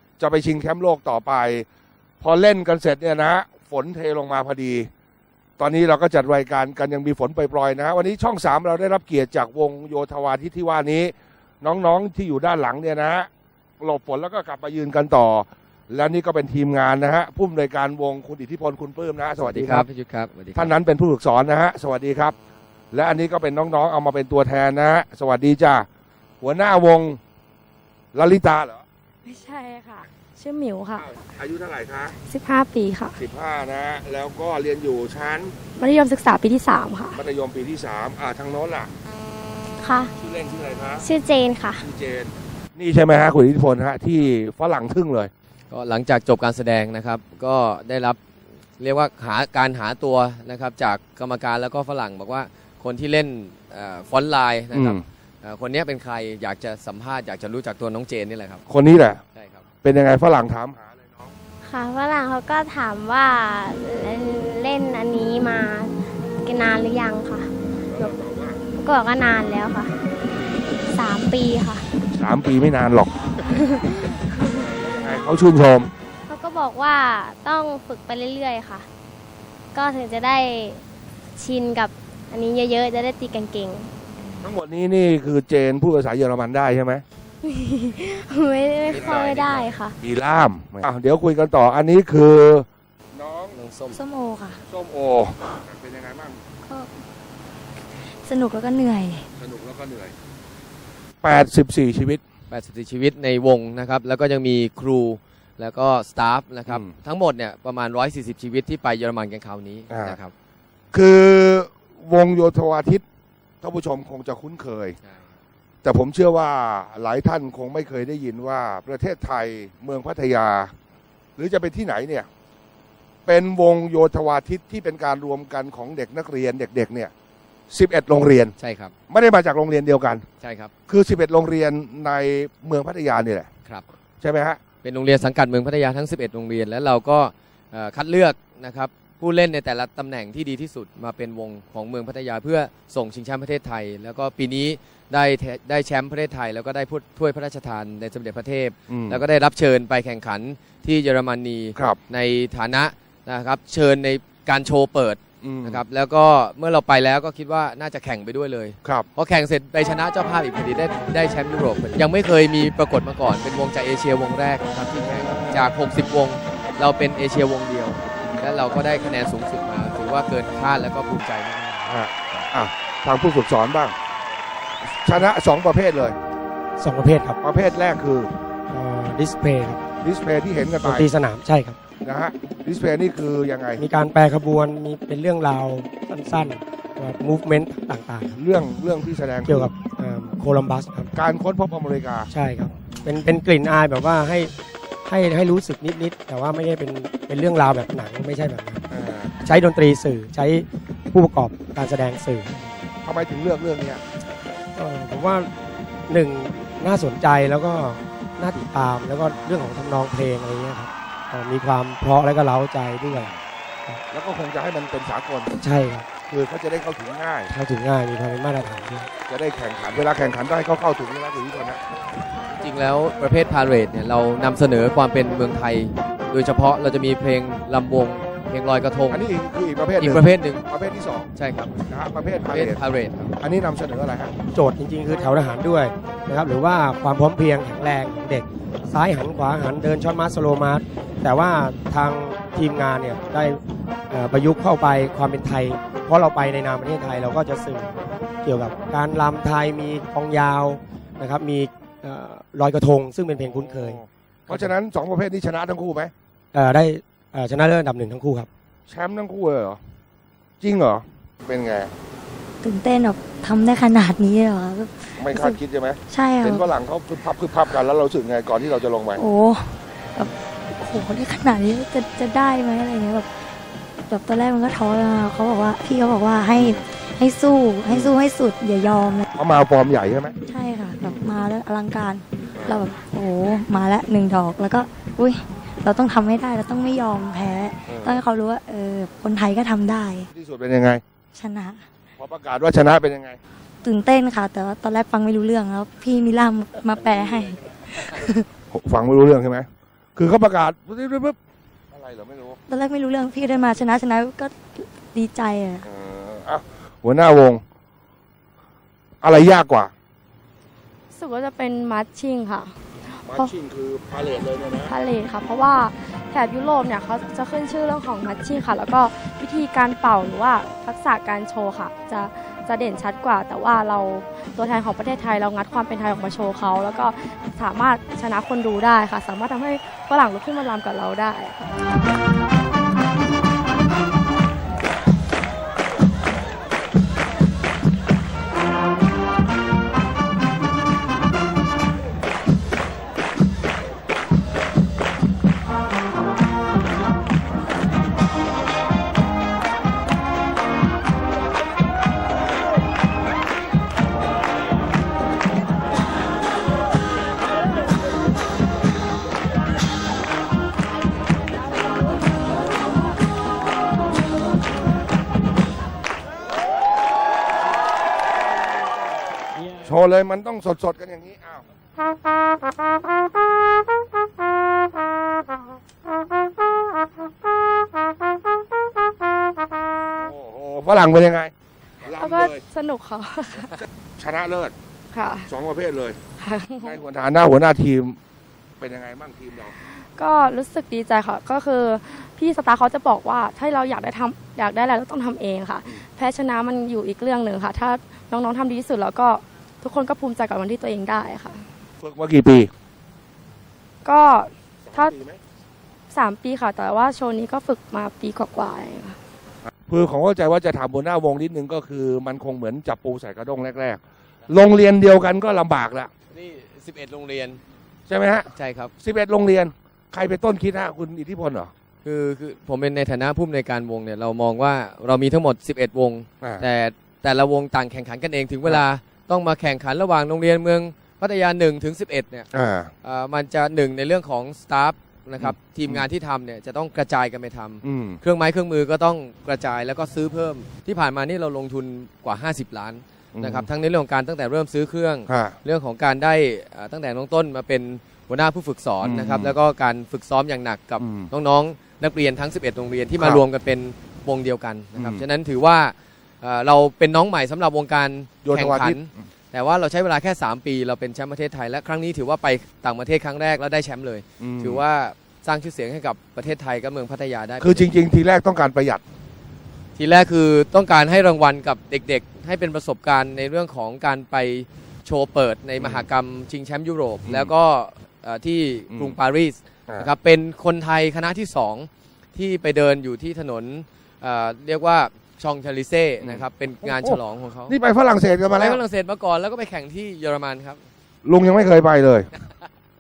จะไปชิงแชมป์โลกต่อไป พอเล่นกันเสร็จเนี่ยนะ ฝนเทลงมาพอดี ตอนนี้เราก็จัดรายการกันยังมีฝนปล่อยๆนะฮะวันนี้ช่องสามเราได้รับเกียรติจากวงโยธวาทิตที่ว่านี้ น้องๆที่อยู่ด้านหลังเนี่ยนะหลบฝนแล้วก็กลับมายืนกันต่อ และนี่ก็เป็นทีมงานนะฮะผู้อำนวยการวงคุณอิทธิพลคุณปลื้มนะฮะสวัสดีครับพี่ยุทธครับสวัสดีครับท่านนั้นเป็นผู้ฝึกสอนนะฮะสวัสดีครับ และอันนี้ก็เป็นน้องๆเอามาเป็นตัวแทนนะฮะสวัสดีจ้าหัวหน้าวงลลิตาเหรอไม่ใช่ค่ะ ชื่อหมิวค่ะอ้าวอายุเท่าไหร่คะ15 ปีค่ะสิบห้านะฮะแล้วก็เรียนอยู่ชั้นมัธยมศึกษาปีที่ 3 ค่ะมัธยมปีที่สามอ่าทางโน้นล่ะค่ะชื่อเล่นชื่ออะไรคะชื่อเจนค่ะชื่อเจน นี่ใช่ไหมฮะคุณอิทธิพลฮะที่ฝรั่งทึ่งเลย ก็หลังจากจบการแสดงนะครับ ก็ได้รับเรียกว่าหาการหาตัวนะครับ จากกรรมการแล้วก็ฝรั่งบอกว่าคนที่เล่นเอ่อฟอนต์ไลน์นะครับอืมเอ่อคนเนี้ยเป็นใครอยากจะสัมภาษณ์อยากจะรู้จักตัวน้องเจนนี่แหละครับ คนนี้แหละใช่ครับเป็นยังไงฝรั่งถามหาเลยน้องค่ะฝรั่งเขาก็ถามว่าเล่นอันนี้มากันนานหรือยังค่ะแล้วเราบอกว่าก็บอกว่านานแล้วค่ะสามปีค่ะสามปีไม่นานหรอกยังไง เขาชื่นชม เขาก็บอกว่าต้องฝึกไปเรื่อยๆค่ะ ก็ถึงจะได้ชินกับอันนี้เยอะๆ จะได้ตีกันเก่งทั้งหมดนี้นี่คือเจนพูดภาษาเยอรมันได้ใช่ไหมๆ ไม่ไม่ค่อยได้ค่ะ มีล่ามอะเดี๋ยวคุยกันต่ออันนี้คือ น้องน้องส้มส้มโอค่ะ ส้มโอ เป็นยังไงบ้างก็สนุกแล้วก็เหนื่อย สนุกแล้วก็เหนื่อย 84 ชีวิต 84ชีวิตในวงนะครับ แล้วก็ยังมีครูแล้วก็สตาฟนะครับอืมทั้งหมดเนี่ยประมาณ 140 ชีวิตที่ไปเยอรมันกันคราวนี้อ่าน นะครับ คือวงโยธวาทิตท่านผู้ชมคงจะคุ้นเคยใช่แต่ผมเชื่อว่าหลายท่านคงไม่เคยได้ยินว่าประเทศไทยเมืองพัทยา หรือจะเป็นที่ไหนเนี่ย เป็นวงโยธวาทิตที่เป็นการรวมกันของเด็กนักเรียนเด็กๆเนี่ย 11 โรงเรียน ใช่ครับ ไม่ได้มาจากโรงเรียนเดียวกัน ใช่ครับ คือ 11 โรงเรียนในเมืองพัทยานี่แหละ ครับ ใช่ไหมฮะ เป็นโรงเรียนสังกัดเมืองพัทยาทั้ง 11 โรงเรียน แล้วเราก็เอ่อคัดเลือกนะครับผู้เล่นในแต่ละตำแหน่งที่ดีที่สุดมาเป็นวงของเมืองพัทยาเพื่อส่งชิงแชมป์ประเทศไทย แล้วก็ปีนี้ได้แทได้แชมป์ประเทศไทย แล้วก็ได้พูดถ้วยพระราชทานในสมเด็จพระเทพอืมแล้วก็ได้รับเชิญไปแข่งขันที่เยอรมนีครับในฐานะนะครับเชิญในการโชว์เปิดอืม นะครับแล้วก็เมื่อเราไปแล้วก็คิดว่าน่าจะแข่งไปด้วยเลยครับ พอแข่งเสร็จไปชนะเจ้าภาพอีกพอดีได้ได้แชมป์ยุโรปยังไม่เคยมีปรากฏมาก่อนเป็นวงจากเอเชียวงแรกนะครับที่แข่งจาก 60 วง เราเป็นเอเชียวงเดียว และเราก็ได้คะแนนสูงสุดมาถือว่าเกินคาดแล้วก็ภูมิใจมากอะอะทางผู้ฝึกสอนบ้าง ชนะสองประเภทเลย สองประเภทครับประเภทแรกคือดิสเพย์ครับดิสเพย์ที่เห็นกันดไปนตรีสนามใช่ครับ นะฮะดิสเพย์นี่คือยังไง มีการแปลขบวนมีเป็นเรื่องราวสั้นๆแบบ movement ต่างๆครับเรื่องเรื่องที่แสดงเกี่ยวกับโคลัมบัสครับการค้นพบอเมริกา ใช่ครับ เป็นเป็นกลิ่นอายแบบว่าให้ให้ให้รู้สึกนิดๆแต่ว่าไม่ได้เป็นเป็นเรื่องราวแบบหนังไม่ใช่แบบนั้นอ่าใช้ดนตรีสื่อใช้ผู้ประกอบการแสดงสื่อทำไมถึงเลือกเรื่องเนี้ยเอ่อผมว่าหนึ่งน่าสนใจแล้วก็น่าติดตามแล้วก็เรื่องของทำนองเพลงอะไรเงี้ยครับเอ่อ มีความเพราะและก็เล้าใจด้วยแล้วก็คงจะให้มันเป็นสากลใช่ครับคือเขาจะได้เข้าถึงง่าย เข้าถึงง่ายมีความเป็นมาตรฐานด้วยจะได้แข่งขันเวลาแข่งขันได้เขาเข้าถึงนะคุณวิพลนะๆจริงๆแล้วประเภทพาเรดเนี่ยเรานำเสนอความเป็นเมืองไทย โดยเฉพาะเราจะมีเพลงลำวงเพลงลอยกระทงอันนี้อีกคืออีกประเภทหอีนึ่กงประเภทหนึ่งประเภทที่สองใช่ครับนะฮะประเภทปพาระเลเภททพาเรดครับอันนี้นำเสนออะไรฮะโจทย์จริงๆ คือแถวทหารด้วยนะครับหรือว่าความพร้อมเพรียงแข็งแรงของเด็ก ซ้ายหันขวาหันเดินช็อตมาสโลมาสแต่ว่าทางทีมงานเนี่ยได้เอ่อประยุกต์เข้าไปความเป็นไทย เพราะเราไปในนามประเทศไทยเราก็จะสื่อเกี่ยวกับการลำไทยมีกลองยาวนะครับมีเอ่อลอยกระทง ซึ่งเป็นเพลงคุ้นเคย เพราะฉะนั้นสองประเภทนี้ชนะทั้งคู่ไหมเอ่อได้เอ่อชนะเลิศอันดับหนึ่งทั้งคู่ครับ แชมป์ทั้งคู่เลยเหรอ จริงเหรอ เป็นไง ตื่นเต้นแบบทำได้ขนาดนี้เลยเหรอแบบไม่คาดคิดใช่ไหมใช่ครัเห็บนฝรั่งเขาพึบพับพึบพับกันแล้วเรารู้สึกไงก่อนที่เราจะลงไปโอ้แบบโอ้โหได้ขนาดนี้จะจะได้ไหมอะไรเงี้ยแบบแบบตอนแรกมันก็ท้อแล้วเขาบอกว่าพี่เขาบอกว่าให้ให้สู้ให้สู้ให้สุดอย่ายอมเลยเขามาฟอร์มใหญ่ใช่ไหมใช่ค่ะแบบมาแล้วอลังการ เราแบบโอ้โหมาแล้วหนึ่งดอกแล้วก็อุ้ยเราต้องทำให้ได้เราต้องไม่ยอมแพ้ต้องให้เขารู้ว่าเออคนไทยก็ทำได้ ที่สุดเป็นยังไง ชนะ พอประกาศว่าชนะเป็นยังไง ตื่นเต้นค่ะ แต่ว่าตอนแรกฟังไม่รู้เรื่องแล้ว พี่มิล่ามาแปลให้ ฟังไม่รู้เรื่องใช่ไหมคือเขาประกาศปุ๊บอะไรเหรอไม่รู้ตอนแรกไม่รู้เรื่องพี่ได้มาชนะชนะก็ดีใจอะเอออะหัวหน้าวง อะไรยากกว่า รู้สึกว่าจะเป็นมัชชิ่งค่ะ มาชิงคือพาเลทเลยเนี่ยนะพาเลทค่ะ เพราะว่าแถบยุโรปเนี่ยเขาจะขึ้นชื่อเรื่องของมัชชิ่งค่ะ แล้วก็วิธีการเป่าหรือว่าทักษะการโชว์ค่ะ จะจะเด่นชัดกว่า แต่ว่าเราตัวแทนของประเทศไทยเรางัดความเป็นไทยออกมาโชว์เขาแล้วก็สามารถชนะคนดูได้ค่ะ สามารถทำให้ฝรั่งลุกขึ้นมารำกับเราได้ค่ะ เลยมันต้องสดๆกันอย่างนี้อ้าวโอ้โหฝรั่งเป็นยังไงแล้วลำก็เลยสนุกค่ะ ชนะเลิศค่ะ สองประเภทเลยในหัวหน้าหน้าหัวหน้าทีม เป็นยังไงบ้างทีมเรา ก็รู้สึกดีใจค่ะ ก็คือพี่สตาร์เขาจะบอกว่าถ้าเราอยากได้ทำอยากได้อะไรเราต้องทำเองค่ะ แพ้ชนะมันอยู่อีกเรื่องหนึ่งค่ะ ถ้าน้องๆทำดีที่สุดแล้วก็ ทุกคนก็ภูมิใจกับวันที่ตัวเองได้ค่ะ ฝึกมากี่ปีก็ถ้าสองปีไหมสามปีค่ะ แต่ว่าโชว์นี้ก็ฝึกมาปีกว่าๆเองค่ะ คือของเข้าใจว่าจะถามหัวหน้าวงนิดนึงก็คือ มันคงเหมือนจับปูใส่กระด้งแรกๆโรงเรียนเดียวกันก็ลำบากแล้วนี่ 11 โรงเรียนใช่ไหมฮะใช่ครับ สิบเอ็ดโรงเรียน ใครเป็นต้นคิดฮะคุณอิทธิพลเหรอคือคือผมเป็นในฐานะผู้อำนวยการวงเนี่ยเรามองว่าเรามีทั้งหมด 11 วง อ่า แต่แต่ละวงต่างแข่งขันกันเองถึงเวลา ต้องมาแข่งขันระหว่างโรงเรียนเมืองพัทยา1ถึง11เนี่ยอ่า เอ่อมันจะหนึ่งในเรื่องของสตาฟนะครับทีมงานที่ทำเนี่ยจะต้องกระจายกันไปทำ อืม เครื่องไม้เครื่องมือก็ต้องกระจายแล้วก็ซื้อเพิ่ม ที่ผ่านมานี่เราลงทุนกว่า 50 ล้านนะครับทั้งในเรื่องของการตั้งแต่เริ่มซื้อเครื่อง ฮะ เรื่องของการได้เอ่อตั้งแต่น้องต้นมาเป็นหัวหน้าผู้ฝึกสอนนะครับอืมแล้วก็การฝึกซ้อมอย่างหนักกับอืมน้องๆ นักเรียนทั้ง 11 โรงเรียนที่คมารับรวมกันเป็นวงเดียวกันนะครับอืม ฉะนั้นถือว่า เอ่อเราเป็นน้องใหม่สำหรับวงการโยธแข่งวาขัทินตแต่ว่าเราใช้เวลาแค่ 3 ปี เราเป็นแชมป์ประเทศไทย และครั้งนี้ถือว่าไปต่างประเทศครั้งแรกแล้วได้แชมป์เลย มถือว่าสร้างชื่อเสียงให้กับประเทศไทยกับเมืองพัทยาได้คือจริง ๆ ทีแรกต้องการประหยัด ทีแรกคือต้องการให้รางวัลกับเด็กๆ ให้เป็นประสบการณ์ในเรื่องของการไปโชว์เปิดในมหากรรมชิงแชมป์ยุโรป อืมแล้วก็เอ่อที่กรุงปารีสอ่านะครับเป็นคนไทยคณะที่สองที่ไปเดินอยู่ที่ถนนเอ่อเรียกว่า ชองชาลิเซ่นะครับเป็นงานฉลองของเขานี่ไปฝรั่งเศสกันมาไปแล้ว ฝรั่งเศสมาก่อนแล้วก็ไปแข่งที่เยอรมันครับ ลุงยังไม่เคยไปเลย